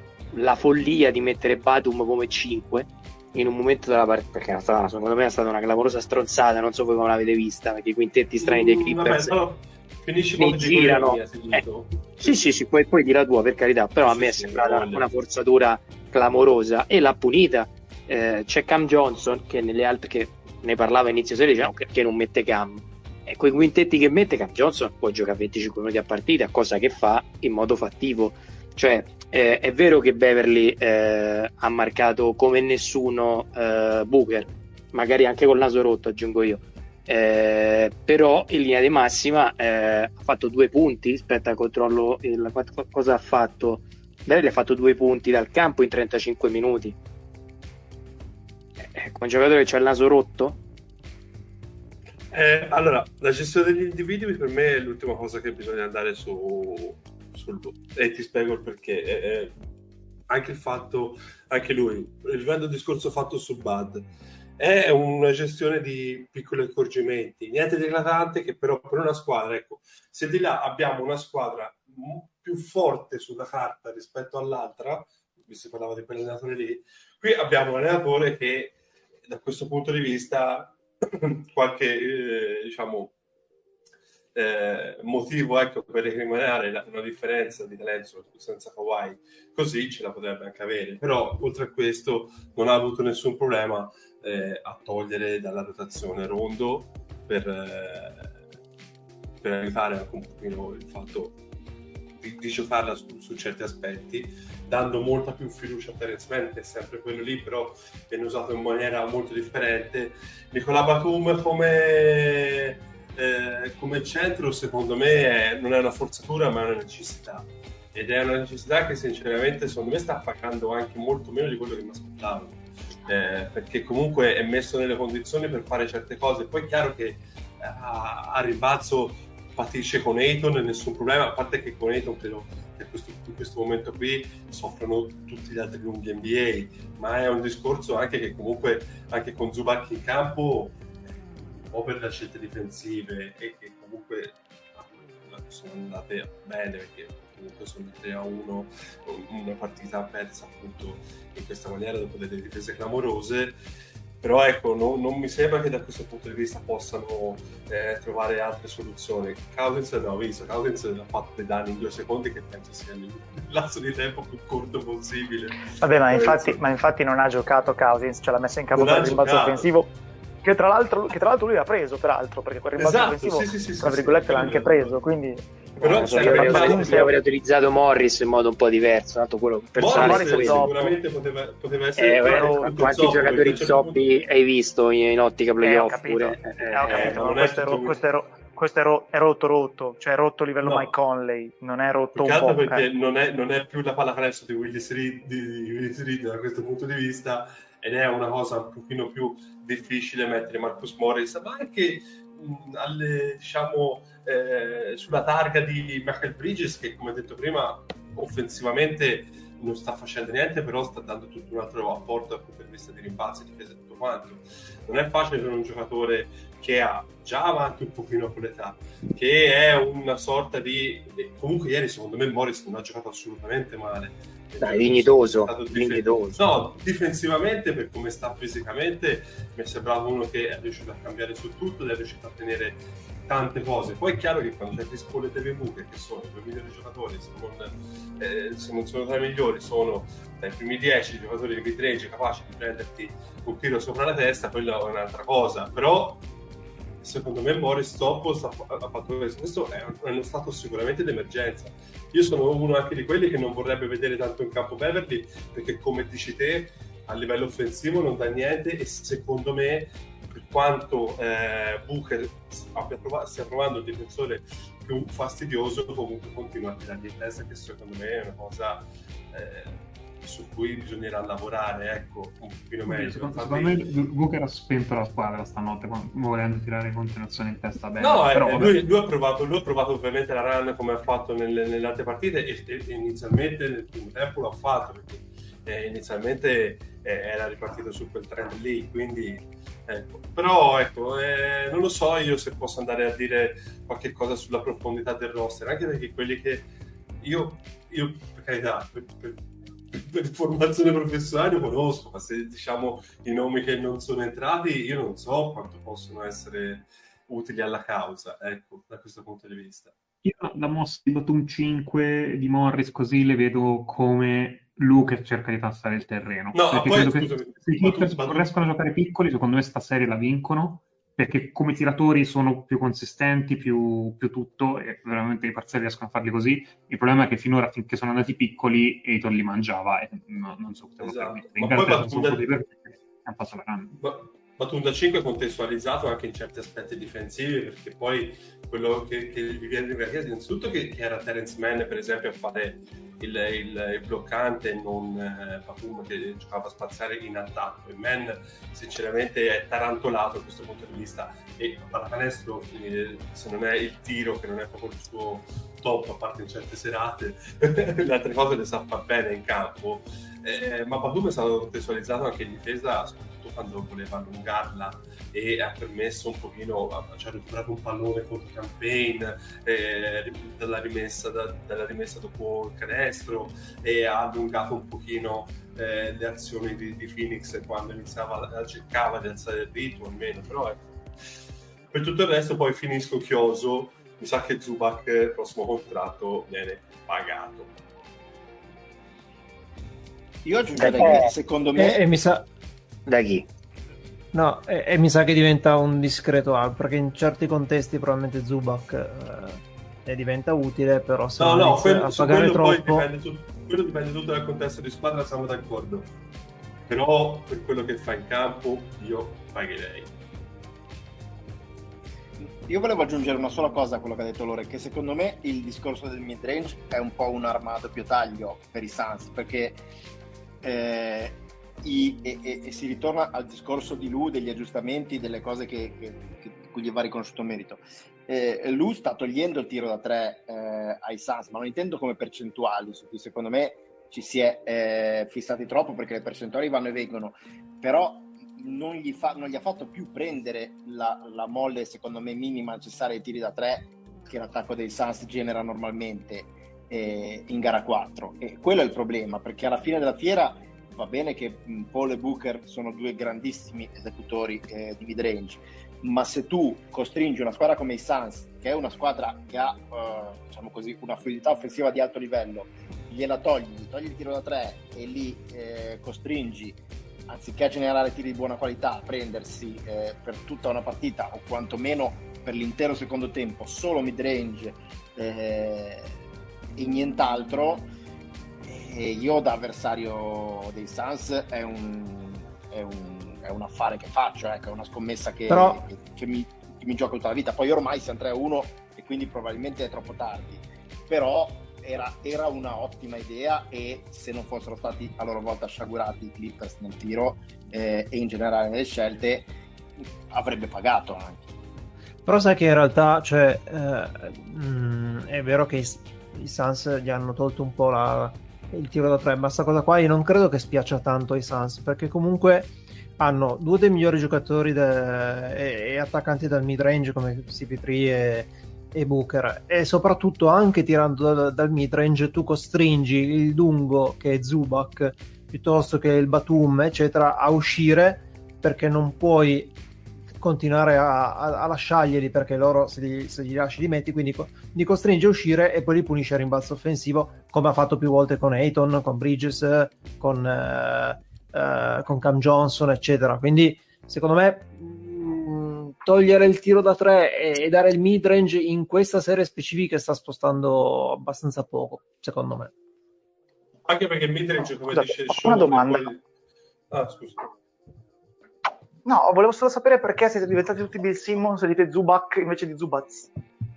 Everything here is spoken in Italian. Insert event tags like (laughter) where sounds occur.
la follia di mettere Batum come 5 in un momento della partita, perché stata, secondo me è stata una clamorosa stronzata, non so voi come l'avete vista, perché i quintetti strani dei mm, Clippers mm, finisci ne girano. Eh, sì, sì, sì, poi, poi di la tua per carità, però a me è sembrata una forzatura clamorosa e l'ha punita. Eh, c'è Cam Johnson che nelle altre che ne parlava inizio serie, diciamo perché non mette Cam. E quei quintetti che mette Cam Johnson può giocare 25 minuti a partita, cosa che fa in modo fattivo. Cioè, eh, è vero che Beverly eh, ha marcato come nessuno eh, Booker, magari anche col naso rotto, aggiungo io. Eh, però in linea di massima eh, ha fatto due punti rispetto al controllo. Il, cosa ha fatto? Beverly ha fatto due punti dal campo in 35 minuti. Eh, un giocatore che c'ha il naso rotto, eh, allora, la gestione degli individui per me è l'ultima cosa che bisogna andare su, sul, e ti spiego il perché. Eh, anche il fatto, anche lui, il discorso fatto su Bud, è una gestione di piccoli accorgimenti, niente di eclatante che però per una squadra, ecco, se di là abbiamo una squadra più forte sulla carta rispetto all'altra, si parlava di quell'allenatore lì, qui abbiamo un allenatore che da questo punto di vista (coughs) qualche eh, diciamo eh, motivo ecco, per recriminare la, una differenza di talento senza Kawhi, così ce la potrebbe anche avere. Però oltre a questo non ha avuto nessun problema eh, a togliere dalla rotazione Rondo per, eh, per aiutare anche un pochino il fatto di, di giocarla su, su, certi aspetti, dando molta più fiducia a Terence Mann, che è sempre quello lì, però viene usato in maniera molto differente. Nicola Batum come eh, come centro secondo me è, non è una forzatura ma è una necessità ed è una necessità che sinceramente secondo me sta pagando anche molto meno di quello che mi aspettavo eh, perché comunque è messo nelle condizioni per fare certe cose. Poi è chiaro che a, a ribalzo patisce con Ayton nessun problema a parte che con Ayton credo che questo, in questo momento qui soffrono tutti gli altri lunghi NBA ma è un discorso anche che comunque anche con Zubac in campo po' per le scelte difensive e che comunque sono andate bene perché comunque sono 3 a 1 una partita persa appunto in questa maniera dopo delle difese clamorose. Però ecco non, non mi sembra che da questo punto di vista possano eh, trovare altre soluzioni. Cousins non ho visto Cousins ha fatto dei danni in due secondi che penso sia il lasso di tempo più corto possibile. Vabbè ma infatti, ma infatti non ha giocato Cousins ce l'ha messa in campo per il rimbalzo offensivo che tra, l'altro, che tra l'altro lui ha preso peraltro perché quel rimbalzo esatto, offensivo sì, sì, sì, tra virgolette l'ha anche preso quindi però eh, io avrei, avrei utilizzato Morris in modo un po' diverso tanto quello personale Morris sicuramente poteva, poteva essere eh, però, quanti zoppi, giocatori zoppi hai visto in, in ottica playoff eh, pure? Eh, eh, eh questo, è, questo, è, questo è, ro- è, rotto rotto. Cioè è rotto a livello no. Mike Conley. Non è rotto un po' perché non è, non è più la pallacanestro di Willis Reed, di, Willis Reed da questo punto di vista ed è una cosa un pochino più difficile mettere Marcus Morris, ma anche alle, diciamo, eh, sulla targa di Michael Bridges, che come detto prima, offensivamente non sta facendo niente, però sta dando tutto un altro apporto dal punto di vista di rimbalzi, difesa e tutto quanto. Non è facile per un giocatore che ha già avanti un pochino con l'età, che è una sorta di... Comunque ieri secondo me Morris non ha giocato assolutamente male. Dai, vignidoso, vignidoso. No, difensivamente per come sta fisicamente mi è sembrato uno che è riuscito a cambiare su tutto ed è riuscito a tenere tante cose. Poi è chiaro che quando c'è Crispo e TV, che sono i due migliori giocatori, se non, eh, se non sono tra i migliori, sono tra i primi dieci giocatori di mid capaci di prenderti un tiro sopra la testa, quella è un'altra cosa. Però secondo me Morris Toppo ha fatto questo. Questo è, uno stato sicuramente d'emergenza. Io sono uno anche di quelli che non vorrebbe vedere tanto in campo Beverly, perché come dici te, a livello offensivo non dà niente e secondo me per quanto eh, Booker prov- stia trovando il difensore più fastidioso comunque continua a tirare in testa che secondo me è una cosa eh, su cui bisognerà lavorare, ecco, un pochino meglio. Secondo, secondo me Booker ha spento la squadra stanotte volendo tirare in continuazione in testa bene. No, Però, eh, lui, lui, ha provato, lui, ha provato, ovviamente la run come ha fatto nelle, nelle altre partite e, e, inizialmente nel primo tempo l'ha fatto perché eh, inizialmente eh, era ripartito su quel trend lì, quindi ecco. però ecco, eh, non lo so io se posso andare a dire qualche cosa sulla profondità del roster, anche perché quelli che io, io per carità, per, per, (laughs) per formazione professionale conosco, ma se diciamo i nomi che non sono entrati, io non so quanto possono essere utili alla causa, ecco, da questo punto di vista. Io la mossa di Batum 5 di Morris così le vedo come Luke cerca di passare il terreno. No, poi, credo scusami, che se i Clippers riescono a giocare piccoli, secondo me sta serie la vincono perché come tiratori sono più consistenti, più, più, tutto, e veramente i parziali riescono a farli così. Il problema è che finora, finché sono andati piccoli, Eitor li mangiava e no, non so cosa esatto. permettere. In realtà sono da... hanno fatto la grande. Ma... Batum 5 contestualizzato anche in certi aspetti difensivi perché poi quello che, che gli viene in realtà innanzututto che era Terence Mann per esempio a fare il, il, il bloccante non eh, che giocava a spaziare in attacco. E Mann sinceramente è tarantolato da questo punto di vista. E a pallacanestro eh, se non è il tiro che non è proprio il suo top a parte in certe serate (laughs) le altre cose le sa far bene in campo. Eh, ma Batum è stato contestualizzato anche in difesa quando voleva allungarla e ha permesso un pochino, cioè ha recuperato un pallone contro campaign eh, dalla, rimessa, da, dalla rimessa dopo il canestro e ha allungato un pochino eh, le azioni di, di, Phoenix quando iniziava, cercava di alzare il ritmo almeno, però ecco. Per tutto il resto poi finisco chioso, mi sa che Zubac, il prossimo contratto, viene pagato. Io aggiungerei che secondo me... E, e mi sa... Da chi? No, e, e, mi sa che diventa un discreto up, perché in certi contesti probabilmente Zubac eh, diventa utile, però se no, no, quello, a pagare troppo... Dipende quello dipende tutto dal contesto di squadra, siamo d'accordo. Però per quello che fa in campo io pagherei. Io volevo aggiungere una sola cosa a quello che ha detto Lore, che secondo me il discorso del mid-range è un po' un armato più taglio per i Suns, perché eh, i, e, e, e, si ritorna al discorso di Lu, degli aggiustamenti, delle cose che, che, che cui gli va riconosciuto merito. Eh, Lu sta togliendo il tiro da tre eh, ai Suns, ma non intendo come percentuali, su cui secondo me ci si è eh, fissati troppo perché le percentuali vanno e vengono, però non gli, fa, non gli ha fatto più prendere la, la, molle, secondo me, minima necessaria ai tiri da tre che l'attacco dei Suns genera normalmente eh, in gara 4. E quello è il problema, perché alla fine della fiera va bene che Paul e Booker sono due grandissimi esecutori eh, di mid-range, ma se tu costringi una squadra come i Suns, che è una squadra che ha uh, diciamo così, una fluidità offensiva di alto livello, gliela togli, gli togli il tiro da tre e lì eh, costringi, anziché generare tiri di buona qualità, a prendersi eh, per tutta una partita o quantomeno per l'intero secondo tempo solo mid-range eh, e nient'altro, e io da avversario dei Suns è un, è un, è un affare che faccio, ecco, è una scommessa che, Però... che, che, mi, che, mi, gioco tutta la vita. Poi ormai siamo 3-1 e quindi probabilmente è troppo tardi. Però era, era una ottima idea e se non fossero stati a loro volta sciagurati i Clippers nel tiro eh, e in generale nelle scelte, avrebbe pagato anche. Però sai che in realtà, cioè, eh, mh, mm, è vero che i, i Suns gli hanno tolto un po' la, il tiro da tre, ma sta cosa qua io non credo che spiaccia tanto ai Suns, perché comunque hanno due dei migliori giocatori de... e, e, attaccanti dal mid range come CP3 e, e Booker. E soprattutto anche tirando dal, dal mid range tu costringi il Dungo che è Zubac piuttosto che il Batum eccetera a uscire perché non puoi continuare a, a, a lasciarglieli perché loro se li, se li lasci li metti quindi li costringe a uscire e poi li punisce a rimbalzo offensivo come ha fatto più volte con Ayton, con Bridges con, eh, eh, con Cam Johnson eccetera. Quindi secondo me mh, mm, togliere il tiro da tre e, e dare il mid range in questa serie specifica sta spostando abbastanza poco secondo me. Anche perché il mid range come Scusate, dice Sean una domanda poi... ah scusa No, volevo solo sapere perché siete diventati tutti Bill Simmons e dite Zubac invece di Zubaz.